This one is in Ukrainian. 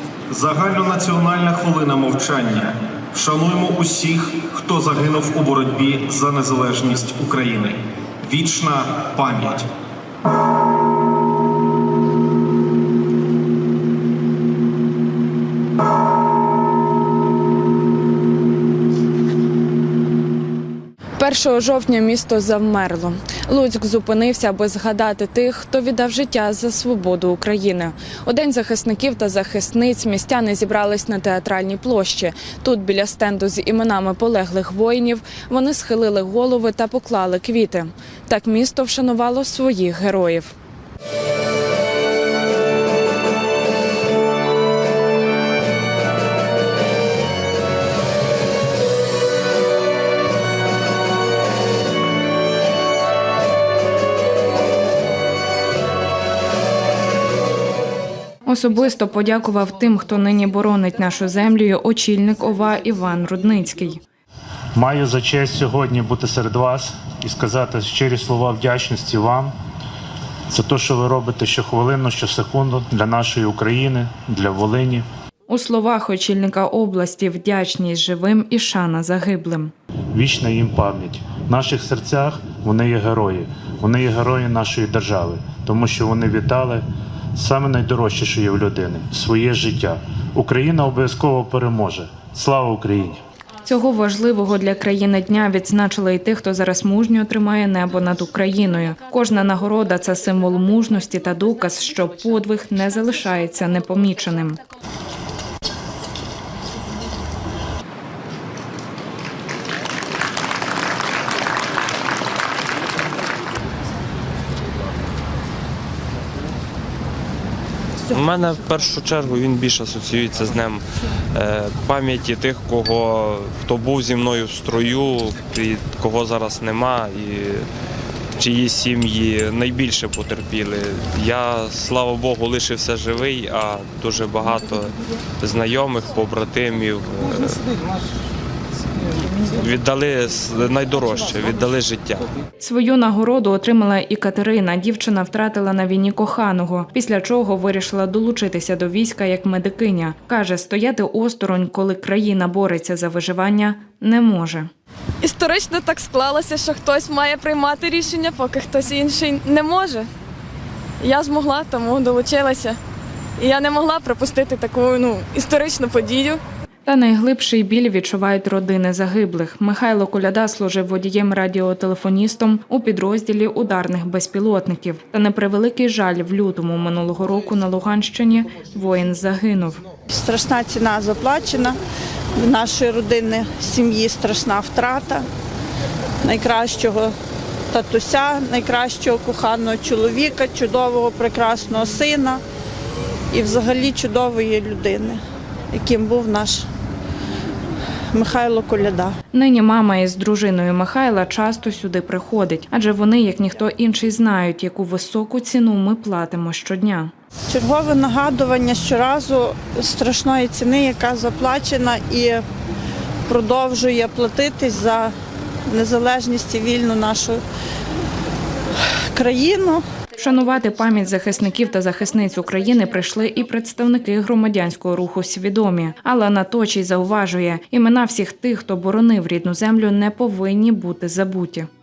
Загальнонаціональна хвилина мовчання. Вшануємо усіх, хто загинув у боротьбі за незалежність України. Вічна пам'ять. Першого жовтня місто завмерло. Луцьк зупинився, аби згадати тих, хто віддав життя за свободу України. У день захисників та захисниць містяни зібрались на театральній площі. Тут, біля стенду з іменами полеглих воїнів, вони схилили голови та поклали квіти. Так місто вшанувало своїх героїв. Особисто подякував тим, хто нині боронить нашу землю, очільник ОВА Іван Рудницький. Маю за честь сьогодні бути серед вас і сказати щирі слова вдячності вам за те, що ви робите щохвилинно, щосекунду для нашої України, для Волині. У словах очільника області вдячність живим і шана загиблим. Вічна їм пам'ять. В наших серцях вони є герої. Вони є герої нашої держави, тому що вони віддали саме найдорожче, що є в людини своє життя. Україна обов'язково переможе. Слава Україні! Цього важливого для країни дня відзначили і тих, хто зараз мужньо тримає небо над Україною. Кожна нагорода це символ мужності та доказ, що подвиг не залишається непоміченим. У мене в першу чергу він більше асоціюється з днем е, пам'яті тих, кого хто був зі мною в строю, кого зараз нема, і чиї сім'ї найбільше потерпіли. Я, слава Богу, лишився живий, а дуже багато знайомих, побратимів е, віддали найдорожче, віддали життя. Свою нагороду отримала і Катерина. Дівчина втратила на війні коханого, після чого вирішила долучитися до війська як медикиня. Каже, стояти осторонь, коли країна бореться за виживання, не може. Історично так склалося, що хтось має приймати рішення, поки хтось інший не може. Я змогла, тому долучилася. І я не могла пропустити таку ну, історичну подію. Та найглибший біль відчувають родини загиблих. Михайло Коляда служив водієм радіотелефоністом у підрозділі ударних безпілотників. Та на превеликий жаль в лютому минулого року на Луганщині воїн загинув. Страшна ціна заплачена. В нашої родини сім'ї страшна втрата найкращого татуся, найкращого коханого чоловіка, чудового прекрасного сина і взагалі чудової людини, яким був наш Михайло Коляда. Нині мама із дружиною Михайла часто сюди приходить, адже вони, як ніхто інший, знають, яку високу ціну ми платимо щодня. Чергове нагадування щоразу страшної ціни, яка заплачена і продовжує платитись за незалежність і вільну нашу країну. Вшанувати пам'ять захисників та захисниць України прийшли і представники громадянського руху свідомі. Але Наточій зауважує, імена всіх тих, хто боронив рідну землю, не повинні бути забуті.